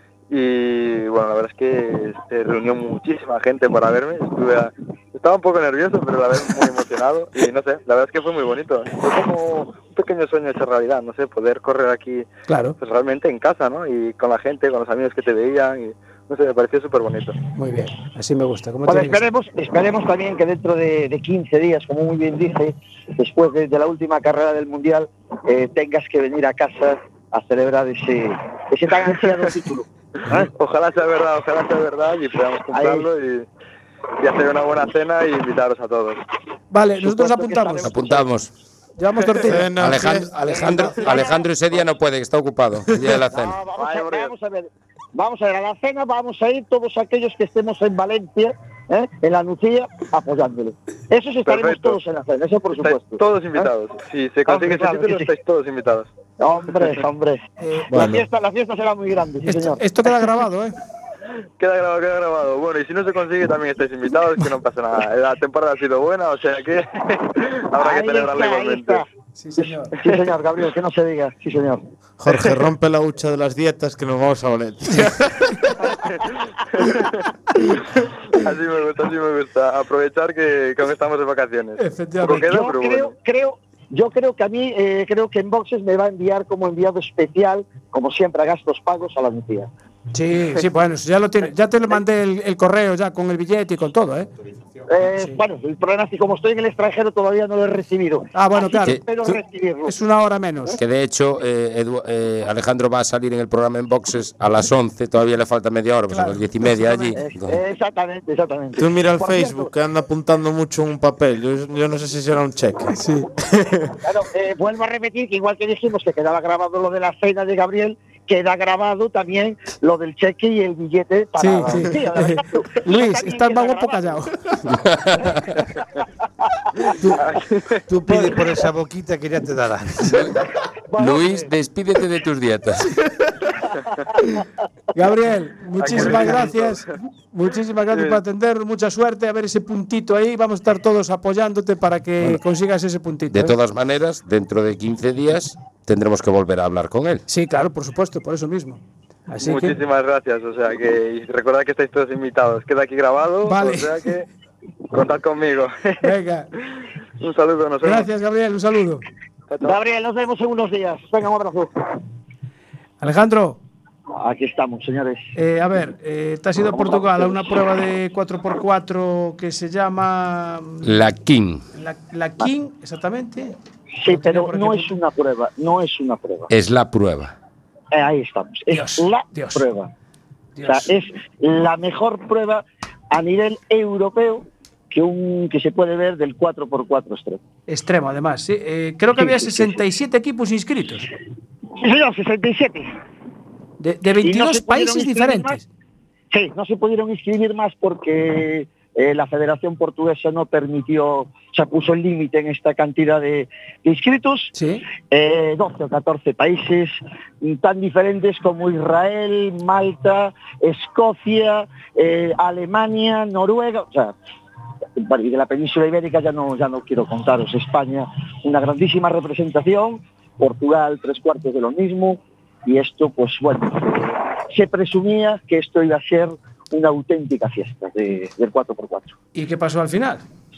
Y bueno, la verdad es que se reunió muchísima gente para verme. Estuve a- estaba un poco nervioso, pero la verdad muy emocionado. Y no sé, la verdad es que fue muy bonito. Fue como un pequeño sueño hecho realidad, no sé, poder correr aquí Claro. pues, realmente en casa, ¿no? Y con la gente, con los amigos que te veían. Y no sé, me pareció súper bonito. Muy bien, así me gusta. ¿Cómo Bueno, tiene que ser? esperemos, esperemos también que dentro de, de 15 días, como muy bien dije, después de, de la última carrera del Mundial, eh, tengas que venir a casa a celebrar ese, ese tan ansiado título. Ojalá sea verdad, ojalá sea verdad y podamos comprarlo y, y hacer una buena cena y invitaros a todos. Vale, nosotros apuntamos. Apuntamos. Llevamos tortilla. Alejandro, Alejandro, Alejandro ese día no puede, que está ocupado. El día de la cena. Vamos a, vamos a ver, vamos a ver, a la cena vamos a ir todos aquellos que estemos en Valencia, ¿eh? en la Nucía, apoyándole. Esos estaremos Perfecto. todos en la cena, eso por Estáis supuesto. Ah, ¿Eh? todos invitados. Si se consigue Hombre, claro ese título, que sí. estáis todos invitados. Hombre, hombre. Bueno. la, fiesta, la fiesta será muy grande, sí, señor. Eh, Esto queda grabado, ¿eh? Queda grabado, queda grabado. Bueno, y si no se consigue, también estáis invitados, que no pasa nada. La temporada ha sido buena, o sea que habrá que celebrarla igualmente. Sí, señor. Sí, señor, Gabriel, que no se diga. Sí, señor. Jorge, rompe la hucha de las dietas que nos vamos a oler. Así me gusta, así me gusta. Aprovechar que, que aún estamos de vacaciones. Poco Yo queda, pero bueno. creo, creo, yo creo que a mí, eh, creo que en boxes me va a enviar como enviado especial, como siempre, a gastos pagos a la Nucía. Sí, sí, bueno, ya lo tiene. Ya te lo mandé el, el correo ya con el billete y con todo, ¿eh? Eh, Bueno, el problema es que como estoy en el extranjero todavía no lo he recibido. Ah, bueno, Así claro. que espero Tú- recibirlo. Es una hora menos. Que de hecho, eh, Edu- eh, Alejandro va a salir en el programa en boxes a las 11, todavía le falta media hora, pues a las 10 y media allí. Eh, Exactamente, exactamente. Tú mira el Por Facebook, que anda apuntando mucho en un papel. Yo, yo no sé si será un cheque. Sí. Claro, eh, vuelvo a repetir que igual que dijimos que quedaba grabado lo de la cena de Gabriel, queda grabado también lo del cheque y el billete para... Sí, sí. Sí, la verdad, Luis, estás más guapo callado. Tú pide por esa boquita que ya te dará. Luis, despídete de tus dietas. Gabriel, muchísimas Aquí lo gracias. Muchísimas gracias por atender. Mucha suerte. A ver ese puntito ahí. Vamos a estar todos apoyándote para que consigas ese puntito. De ¿eh? todas maneras, dentro de 15 días tendremos que volver a hablar con él. Sí, claro, por supuesto, por eso mismo. Así que- Muchísimas gracias, o sea que y recordad que estáis todos invitados. Queda aquí grabado, Vale. o sea que contad conmigo. Venga. Un saludo, nos vemos. Gracias, Gabriel. Un saludo. Gabriel, nos vemos en unos días. Venga, un abrazo. Alejandro, Aquí estamos, señores. Eh, a ver, eh, te has ido a Portugal a una prueba de 4x4 que se llama mm, La King. la, la King, exactamente. Sí, pero no es una prueba, no es una prueba. Es la prueba. Eh, ahí estamos. Es la prueba. O sea, es la mejor prueba a nivel europeo que, un, que se puede ver del 4x4 extremo. Extremo, además. sí. Eh, creo que Sí, había sí, sí, sí. 67 equipos inscritos Sí, señor, 67. de, de Y no 22 se pudieron países inscribir diferentes. más. Sí, no se pudieron inscribir más porque eh, la Federación Portuguesa no permitió, se puso el límite en esta cantidad de, de inscritos. Eh, 12 o 14 países mm, tan diferentes como Israel, Malta, Escocia, eh, Alemania, Noruega, o sea, bueno, y de la península ibérica ya no, ya no quiero contaros, España, una grandísima representación, Portugal tres cuartos de lo mismo, y esto pues bueno, se presumía que esto iba a ser una auténtica fiesta de- del 4x4. ¿Y qué pasó al final?